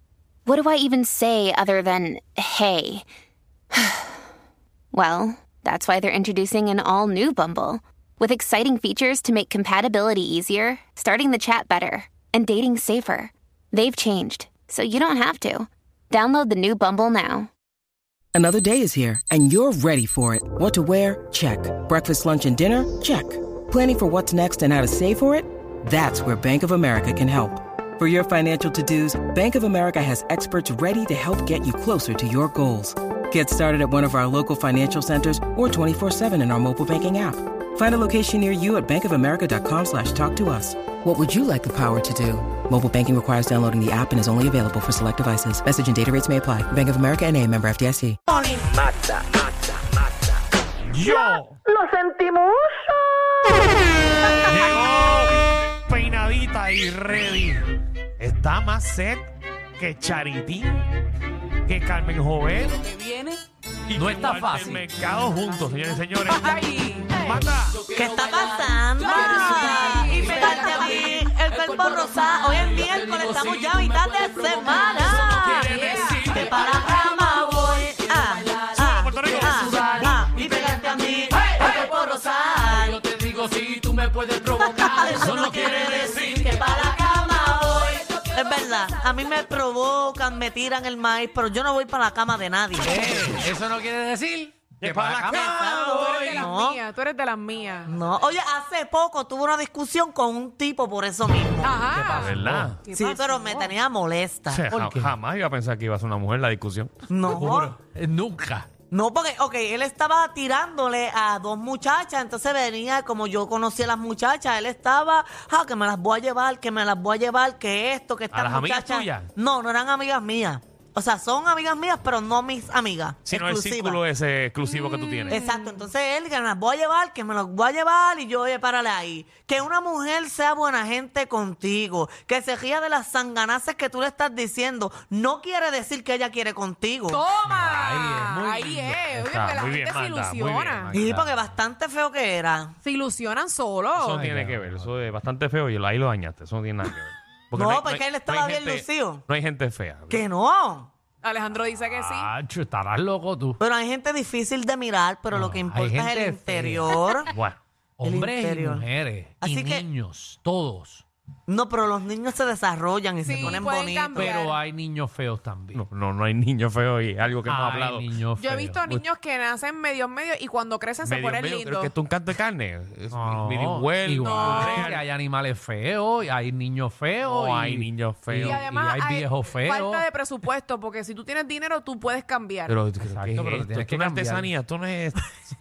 what do I even say other than hey? well, that's why they're introducing an all new Bumble with exciting features to make compatibility easier, starting the chat better, and dating safer. They've changed, so you don't have to. Download the new Bumble now. Another day is here, and you're ready for it. What to wear? Check. Breakfast, lunch, and dinner? Check. Planning for what's next and how to save for it? That's where Bank of America can help. For your financial to dos, Bank of America has experts ready to help get you closer to your goals. Get started at one of our local financial centers or 24-7 in our mobile banking app. Find a location near you at bankofamerica.com slash talk to us. What would you like the power to do? Mobile banking requires downloading the app and is only available for select devices. Message and data rates may apply. Bank of America and a member FDIC. Yo. Lo sentimos. Llegó peinadita y ready. Está más set que Charitín, que Carmen Joven. viene? Y No que está Walter fácil. Mercado juntos, señores y señores. ¡Ay! Manda. ¿Qué está pasando? Y pegarte a mí el cuerpo rosado. Hoy es miércoles, estamos ya a mitad de semana. Que para la cama voy. Ah, ah, Puerto Rico. ah, ah. Y pegarte a mí el cuerpo rosado. Yo te digo si tú me puedes provocar. Eso no quiere decir que para la cama voy. Es verdad, a mí me provocan, me tiran el maíz, pero yo no voy para la cama de nadie. Eh, eso no quiere decir Que que para para la la cama. Tú eres de las No. mías, tú eres de las mías. No, oye, hace poco tuve una discusión con un tipo por eso mismo. Ajá. ¿Verdad? Ah, ¿Qué Sí, pasó? pero me tenía molesta. O sea, ja- jamás iba a pensar que iba a ser una mujer la discusión. No, Eh, Nunca. no, porque, ok, él estaba tirándole a dos muchachas, entonces venía, como yo conocí a las muchachas, él estaba, ah, que me las voy a llevar, que me las voy a llevar, que esto, que estas las amigas muchachas. tuyas? No, no eran amigas mías. O sea, son amigas mías, pero no mis amigas. Sino el exclusivas. círculo ese exclusivo que tú tienes. Mm. Exacto, entonces él que me las voy a llevar, que me las voy a llevar y yo, oye, párale ahí. Que una mujer sea buena gente contigo, que se ría de las sanganaces que tú le estás diciendo, no quiere decir que ella quiere contigo. ¡Toma! Ahí es, muy Ahí bien. es. Oye, Está, que la muy bien, gente se Magda, muy bien, ilusiona. Magda. Sí, porque bastante feo que era. Se ilusionan solo. Eso no tiene que ver. Eso es bastante feo y lo- ahí lo dañaste. Eso no tiene nada que ver. No, hay- porque hay- él estaba hay bien gente- lucido. No hay gente fea. Que no. Alejandro dice que sí. Ah, Acho, estarás loco tú. Pero hay gente difícil de mirar, pero lo que hay importa es gente el interior. Bueno. Hombres y interior. mujeres y Así que- niños, todos. No, pero los niños se desarrollan y se Sí, ponen pueden bonitos. cambiar. Pero hay niños feos también. No, no, no hay niño feo y algo que hemos Hay hablado. niños Yo he feos. visto niños que nacen medio medio y cuando crecen se medio, ponen medio, creo lindos. que esto es un canto de carne. Es No, Mirihuel, igual Andrea, que hay animales feos, y hay niños feos. No y- hay niños feos. Y y además hay viejos feos. falta de presupuesto porque si tú tienes dinero tú puedes cambiar. Pero, ¿qué es pero esto? tienes Esto que no es cambiar. artesanía, esto no es.